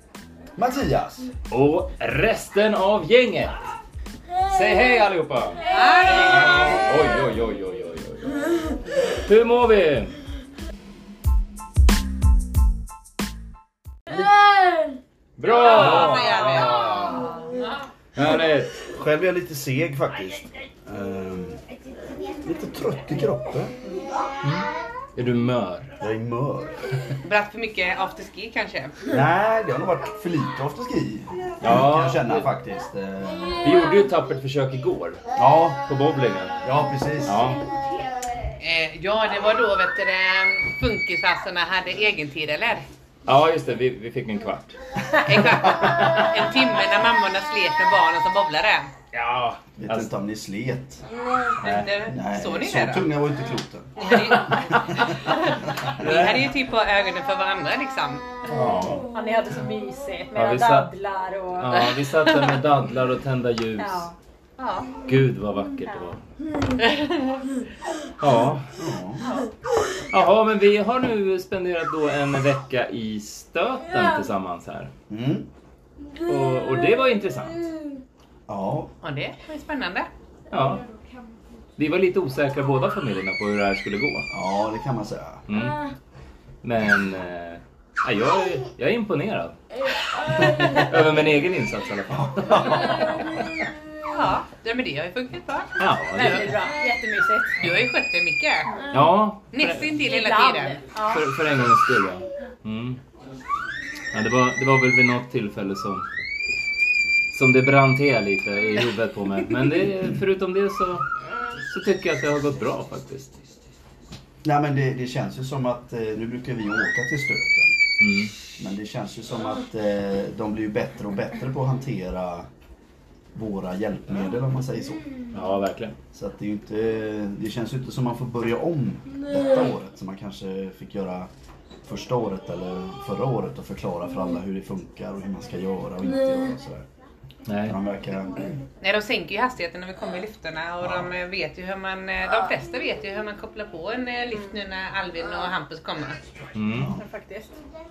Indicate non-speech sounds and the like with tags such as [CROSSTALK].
Mattias! och resten av gänget. Säg hej allihopa! Oj, oj, oj, oj, oj, oj. Hur mår vi? Bra! Ja, det gör vi. Härligt! Själv är jag lite seg faktiskt. Ehm, lite trött i kroppen. Är du mör? Jag är mör. Dratt för mycket afterski kanske. Nej, det har nog varit för lite afterski. Ja. Kan jag känna faktiskt. Ehm, Vi gjorde ju ett tappert försök igår Ja, på bowlingen. ja precis. Ja. Eh, ja, det var då vet du, det, funkisfassorna hade egentid eller? ja, just det. Vi, vi fick en kvart. Exakt. En timme när mammorna slet med barnen som bowlade. Ja, Vet alltså, inte om ni slet. Men, eh, Såg ni så det då? tunga var inte kloten. Ni hade ju- Ni hade ju typ på ögonen för varandra liksom. ja. Ja, ni hade så mysigt Ja, med vi satt- dadlar och... Ja, vi satt där med dadlar och tända ljus. Ja. Ja. Gud vad vackert det var. Ja. Jaha, men vi har nu spenderat då en vecka i stöten tillsammans här. Mm. Och, och det var intressant. Ja, Och det var ju spännande. Ja. Vi var lite osäkra båda familjerna på hur det här skulle gå. ja, det kan man säga. Mm. Men eh, ja, jag, är- jag är imponerad. [LAUGHS] Över min egen insats i alla fall. Ja, det, men det har ju funkat bra. Ja, Väldigt det, bra. Jättemysigt. Du har ju skött dig mycket. ja för, Nästintill hela tiden. Ja. för, för en gångs skull ja. Mm. ja det, var, det var väl vid något tillfälle som, som det brann till lite i huvudet på mig. Men det, förutom det så, så tycker jag att det har gått bra faktiskt. Nej men det, det känns ju som att, eh, nu brukar vi åka till stöten. Mm. Men det känns ju som att eh, de blir ju bättre och bättre på att hantera våra hjälpmedel om man säger så. Ja, verkligen. Så att det, är ju inte, det känns ju inte som man får börja om detta året som man kanske fick göra första året eller förra året och förklara för alla hur det funkar och hur man ska göra och inte göra och sådär. Men Nej. de verkar... Nej, de sänker ju hastigheten när vi kommer i lyfterna och de eh, vet ju hur man, eh, de flesta vet ju hur man kopplar på en eh, lyft nu när Alvin och Hampus kommer. Mm. Ja, faktiskt.